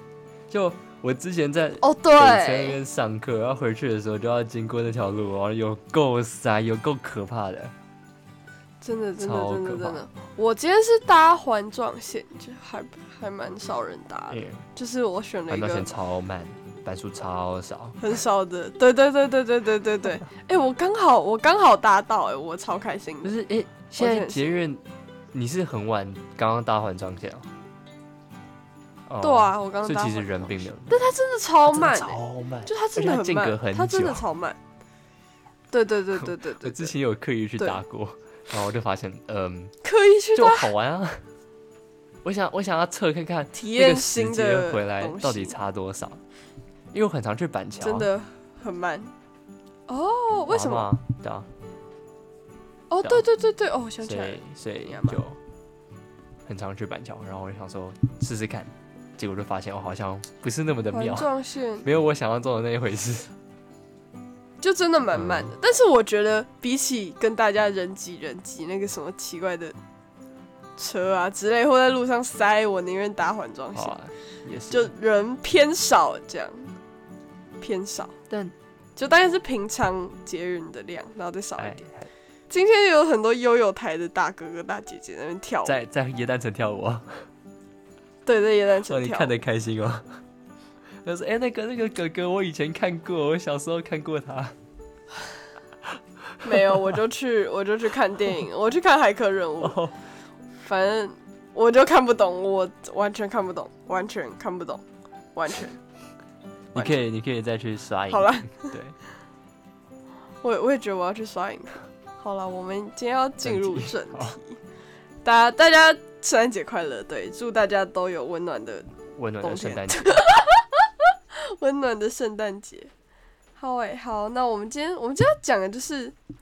就我之前在哦，北车那对，边上课，然后回去的时候就要经过那条路，然后有够塞，有够可怕的。真的真的超真的可怕真的，我今天是搭环状线，就还还蛮少人搭的，嗯，就是我选了环一状啊个线超慢，班数超少。很少的，对对对对对对对对，哎、我刚好我刚好搭到、哎，我超开心的，就是诶，现在很捷运你是很晚刚刚搭环状线哦。哦对，啊，我刚刚所以搭其环状，实人并没有，真的超真的慢、哎超慢。就它真的很而且它间隔慢，很它真的久超慢，对对对对对 我对之对，前有刻意去对搭过，然后我就发现，嗯，刻意去就搭好玩啊。我想，我想要测看看体那验个时新节的回来东到底西差多少，因为我很常去板桥，啊真的很慢。哦，为什么？嘛？对啊，哦，对对啊对对对，哦，我想起所来了以，所以你干嘛就很常去板桥，然后我就想说试试看，结果就发现我好像不是那么的环妙，状线 没有我想象中的那一回事。就真的蛮慢嗯的。但是我觉得比起跟大家人挤人挤那个什么奇怪的车啊之类，或在路上塞，我宁愿搭环状好线，啊，也是，就人偏少这样，偏少，但就大概是平常捷运的量，然后再少一哎点。，今天有很多悠悠台的大哥哥大姐姐在那边跳舞，在在耶诞城跳舞啊，对，在椰蛋说城你跳舞。看得开心哦。 他说：“哎、那个那个哥哥，我以前看过，我小时候看过他。 没有，我就去，我就去看电影，我去看《骇客任务》哦，反正我就看不懂，我完全看不懂，完全看不懂，完全。你可以，你可以再去刷一好了，对，我也我也觉得我要去刷影了。好了，我们今天要进入正正题题，大家大家圣诞节快乐！对，祝大家都有温暖的 温暖的冬天圣 诞节。温暖的圣诞节。好诶、好，那我们今天我们今天要讲的就是